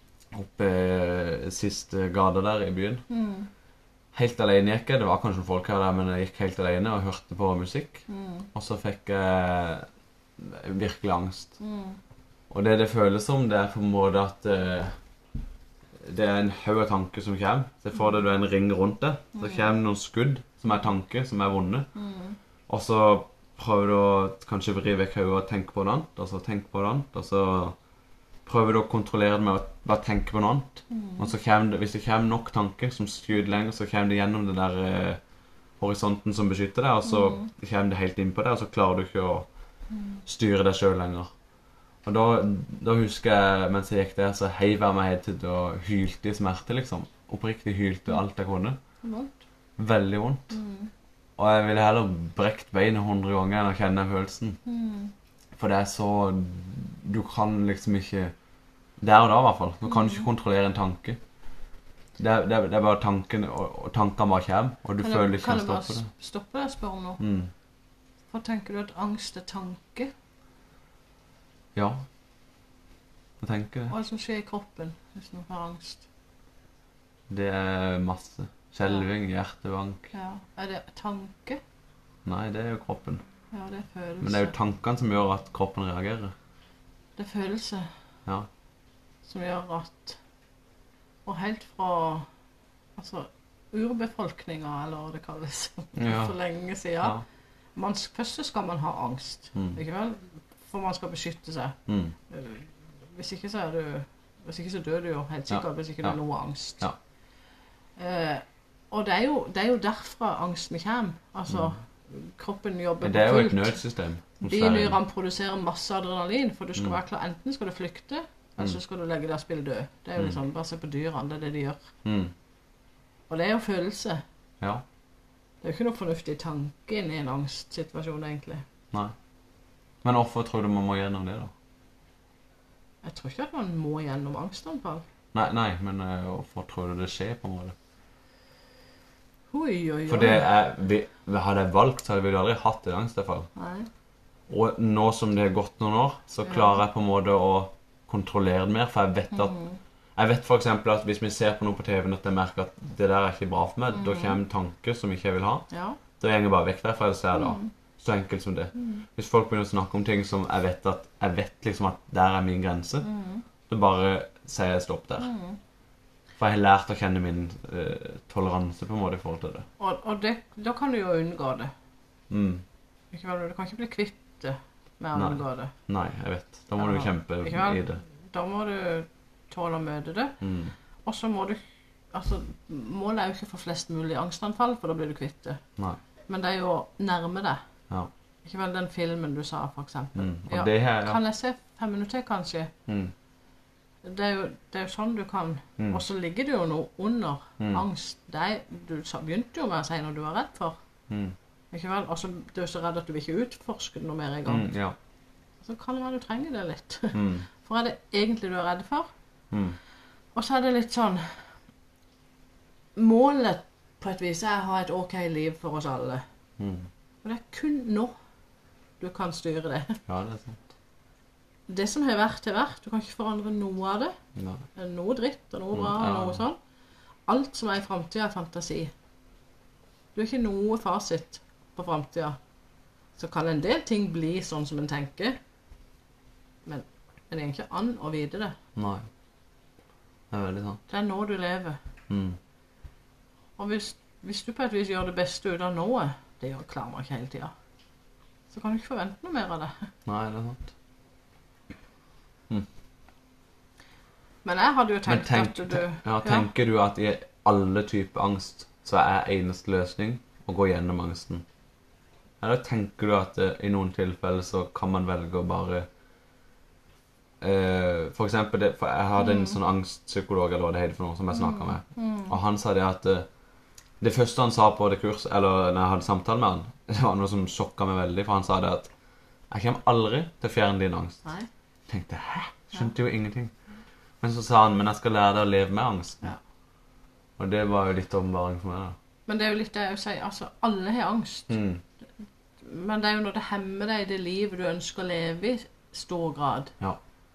Oppe eh, siste gata der i byen. Mhm. Helt alene gikk jeg. Det var kanskje noen folk her der, men jeg gikk helt alene og hørte på musikk. Mhm. Og så fikk jeg virkelig angst. Mhm. Og det det føles som, det er på en måte at eh, det er en haug av tanker som kommer. Se for deg du er en ring rundt det. Så kommer det noen skudd som er tanker, som er vonde. Mhm. Og så prøver du å kanskje vri vekk hodet og tenke på noe annet, og så tenke på noe annet, og så prøver du å kontrollere det med å bare tenke på noe annet. Mhm. Og så kommer det, hvis det kommer nok tanker som skyter lenger, så kommer det gjennom den der eh, horisonten som beskytter deg, og så kommer det helt inn på deg, og så klarer du ikke å styre deg sjøl lenger. Og da, da husker jeg, mens jeg gikk der, så heiv jeg meg helt ut og hylte i smerte, liksom. Oppriktig hylte alt jeg kunne. Vondt. Veldig vondt. Mhm. Og jeg ville heller brekt beinet 100 ganger enn å kjenne den følelsen. Mhm. For det er så Du kan liksom ikke Der og da, i hvert fall. Du kan ikke kontrollere en tanke. Det er, det er, det er bare tanken, og, og tankene bare kommer, og du Kan føler jeg- ikke Kan kan jeg bare stoppe det. s- stoppe deg og spørre om noe? Mm. Hva tenker du at angst er tanke? Ja. Jeg tenker det. Hva er det som skjer i kroppen hvis noen har angst? Det er masse. Skjelving, hjertebank Ja. Er det tanke? Nei, det er jo kroppen. Ja, det er følelse. Men det er jo tankene som gjør at kroppen reagerer. Det er følelse Ja. som gjør at Og helt fra altså, urbefolkninga, eller hva det kalles, Ja. for lenge siden ja. man, Først så skal man ha angst, Mm. ikke vel? For man skal beskytte seg. Mm. Eh, Hvis ikke så er du Hvis ikke så dør du jo helt sikkert hvis ikke du Ja. har noe angst. Ja. Eh, og det er, jo, det er jo derfra angsten kommer. Altså, kroppen jobber Mm. Men på det er jo et fullt. nødsystem. som slår inn. Binyrene produserer masse adrenalin, for du skal Mm. være klar. Enten skal du flykte, eller så skal du legge deg og spille død. Det er jo Mm. liksom, Bare se på dyrene, det er det de gjør. Mm. Og det er jo følelse. Ja. Det er jo ikke noe fornuftig tanke inn i en angstsituasjon, egentlig. Nei. Men hvorfor tror du man må gjennom det, da? Jeg tror ikke at man må gjennom angstanfall. Nei, nei men eh, hvorfor tror du det skjer, på en måte? Oi, oi, oi. For det er, vi, vi Hadde jeg valgt, så ville jeg aldri hatt et angstavfall. Nei. Og nå som det har gått noen år, så Ja. klarer jeg på en måte å kontrollere det mer. For jeg vet at Mhm. Jeg vet for eksempel at hvis vi ser på noe på TV-en at jeg merker at det der er ikke bra for meg, Mhm. da kommer tanker som ikke jeg vil ha. Ja. Da går jeg bare vekk derfra. Ellers er det Mhm. så enkelt som det. Hvis folk begynner å snakke om ting som jeg vet at jeg vet liksom at der er min grense, Mhm. så bare sier jeg stopp der. Mhm. For jeg har lært å kjenne min eh, toleranse på en måte i forhold til det. Og, og det, da kan du jo unngå det. Mm. Ikke vel? Du kan ikke bli kvitt det med å Nei. unngå det. Nei, jeg vet. Da må du Ja. kjempe Ikke sant? i det. Da må du tåle å møte det. Mm. Og så må du Altså, målet er jo ikke å få flest mulig angstanfall, for da blir du kvitt det. Nei. Men det er jo å nærme deg. Ja. Ikke vel den filmen du sa, for eksempel. Mm. Og Ja. det her, ja. Kan jeg se fem minutter til, kanskje? Mm. Det er jo, det er jo sånn du kan. Mm. Og så ligger det jo noe under Mm. angst. Det er, du sa, begynte jo med å si noe du var redd for. Mm. Ikke vel? Og så du er så redd at du vil ikke utforske det noe mer engang. Mm. Ja. Så kan det være du trenger det litt. Mm. For er det egentlig du er redd for? Mm. Og så er det litt sånn Målet på et vis er å ha et OK liv for oss alle. Mm. Og det er kun nå du kan styre det. Ja, det er sant. Det som har vært, har vært. Du kan ikke forandre noe av det. Ja. Noe dritt og noe bra Mm, ja. og noe sånn. Alt som er i framtida, er fantasi. Du har ikke noe fasit på framtida. Så kan en del ting bli sånn som en tenker, men men det er ikke an å vite det. Nei. Det er veldig sant. Det er nå du lever. Mm. Og hvis, hvis du på et vis gjør det beste ut av noe, det gjør- klarer man ikke hele tida, så kan du ikke forvente noe mer av det. Nei, det er sant. Men jeg hadde jo Men tenkt tenk, at du ja, tenker du at i alle typer angst så er eneste løsning å gå gjennom angsten? Eller tenker du at eh, i noen tilfeller så kan man velge å bare eh, For eksempel det, for jeg hadde en Mm. sånn angstpsykolog eller hva det heter for noe, som jeg snakka med. Og han sa det at eh, Det første han sa på det kurs, eller når jeg hadde samtale med han, det var noe som sjokka meg veldig, for han sa det at Jeg kommer aldri til å fjerne din angst Nei. tenkte 'hæ?' Skjønte jo ingenting. Men så sa han 'men jeg skal lære deg å leve med angsten'. Ja. Og det var jo litt åpenbaring for meg. da. Men det er jo litt det jeg også sier. Altså, alle har angst. Mm. Men det er jo når det hemmer deg i det livet du ønsker å leve i, stor grad, Ja.